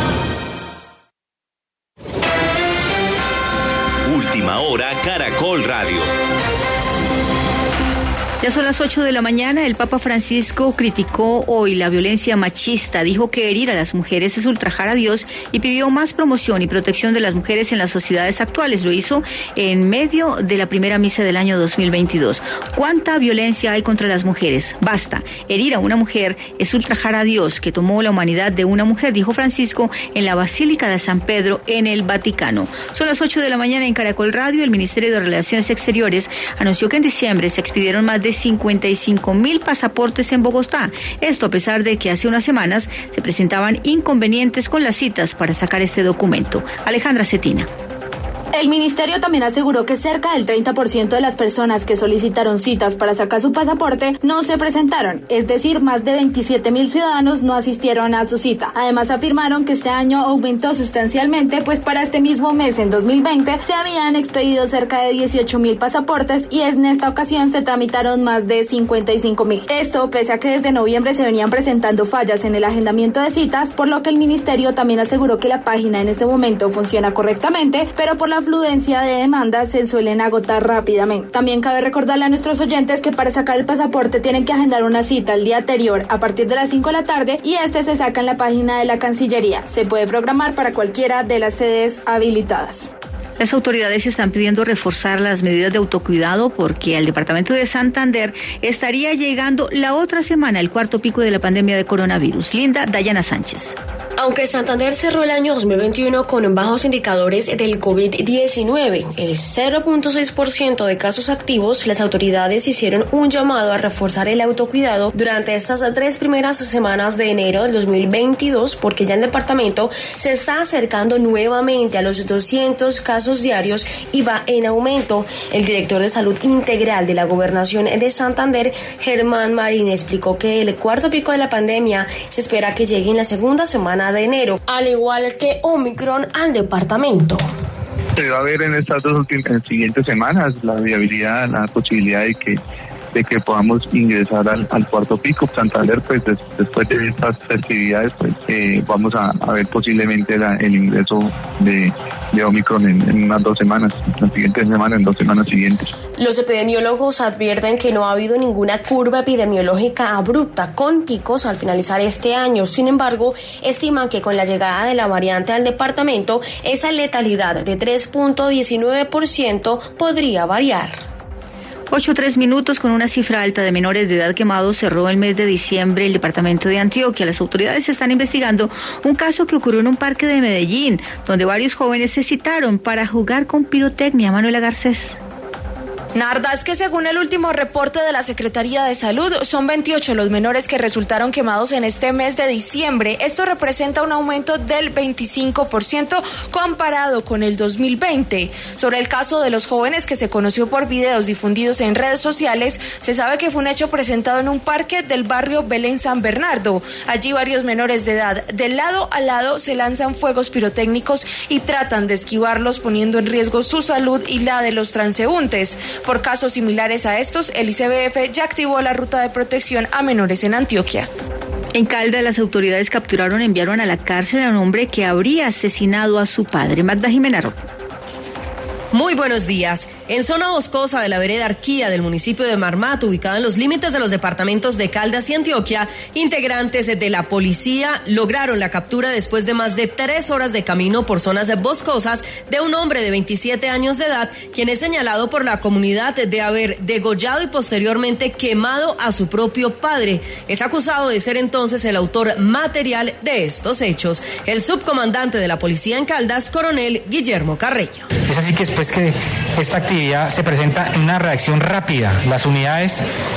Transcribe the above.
Última hora, Caracol Radio. Ya son las 8 de la mañana. El Papa Francisco criticó hoy la violencia machista. Dijo que herir a las mujeres es ultrajar a Dios y pidió más promoción y protección de las mujeres en las sociedades actuales. Lo hizo en medio de la primera misa del año 2022. ¿Cuánta violencia hay contra las mujeres? Basta. Herir a una mujer es ultrajar a Dios que tomó la humanidad de una mujer, dijo Francisco en la Basílica de San Pedro en el Vaticano. Son las 8 de la mañana en Caracol Radio. El Ministerio de Relaciones Exteriores anunció que en diciembre se expidieron más de 55 mil pasaportes en Bogotá. Esto a pesar de que hace unas semanas se presentaban inconvenientes con las citas para sacar este documento. Alejandra Cetina. El ministerio también aseguró que cerca del 30% de las personas que solicitaron citas para sacar su pasaporte no se presentaron, es decir, más de 27 mil ciudadanos no asistieron a su cita. Además afirmaron que este año aumentó sustancialmente, pues para este mismo mes, en 2020, se habían expedido cerca de 18 mil pasaportes y en esta ocasión se tramitaron más de 55 mil. Esto pese a que desde noviembre se venían presentando fallas en el agendamiento de citas, por lo que el ministerio también aseguró que la página en este momento funciona correctamente, pero por la fluencia de demandas se suelen agotar rápidamente. También cabe recordarle a nuestros oyentes que para sacar el pasaporte tienen que agendar una cita el día anterior a partir de las 5 de la tarde y este se saca en la página de la Cancillería. Se puede programar para cualquiera de las sedes habilitadas. Las autoridades están pidiendo reforzar las medidas de autocuidado porque al departamento de Santander estaría llegando la otra semana el cuarto pico de la pandemia de coronavirus. Linda Dayana Sánchez. Aunque Santander cerró el año 2021 con bajos indicadores del COVID-19, el 0.6% de casos activos, las autoridades hicieron un llamado a reforzar el autocuidado durante estas tres primeras semanas de enero del 2022 porque ya el departamento se está acercando nuevamente a los 200 casos diarios y va en aumento. El director de salud integral de la gobernación de Santander, Germán Marín, explicó que el cuarto pico de la pandemia se espera que llegue en la segunda semana de enero, al igual que Omicron al departamento. Se va a ver en estas dos siguientes semanas la viabilidad, la posibilidad de que de que podamos ingresar al, cuarto pico. Santander, pues después de estas festividades, pues eh, vamos a, ver posiblemente la, el ingreso de, de Omicron en, en, unas dos semanas, la siguiente semana, en dos semanas siguientes. Los epidemiólogos advierten que no ha habido ninguna curva epidemiológica abrupta con picos al finalizar este año. Sin embargo, estiman que con la llegada de la variante al departamento, esa letalidad de 3.19% podría variar. 8 tres minutos con una cifra alta de menores de edad quemados cerró el mes de diciembre el departamento de Antioquia. Las autoridades están investigando un caso que ocurrió en un parque de Medellín, donde varios jóvenes se citaron para jugar con pirotecnia. Manuela Garcés. Narda, es que según el último reporte de la Secretaría de Salud, son 28 los menores que resultaron quemados en este mes de diciembre. Esto representa un aumento del 25% comparado con el 2020. Sobre el caso de los jóvenes que se conoció por videos difundidos en redes sociales, se sabe que fue un hecho presentado en un parque del barrio Belén San Bernardo. Allí varios menores de edad de lado a lado se lanzan fuegos pirotécnicos y tratan de esquivarlos poniendo en riesgo su salud y la de los transeúntes. Por casos similares a estos, el ICBF ya activó la ruta de protección a menores en Antioquia. En Calda, las autoridades capturaron y enviaron a la cárcel a un hombre que habría asesinado a su padre, Magda Jimena Muy buenos días. En zona boscosa de la vereda Arquía del municipio de Marmato, ubicada en los límites de los departamentos de Caldas y Antioquia, integrantes de la policía lograron la captura después de más de tres horas de camino por zonas boscosas de un hombre de 27 años de edad, quien es señalado por la comunidad de haber degollado y posteriormente quemado a su propio padre. Es acusado de ser entonces el autor material de estos hechos. El subcomandante de la policía en Caldas, coronel Guillermo Carreño. Es así que después que esta actividad se presenta en una reacción rápida. Las unidades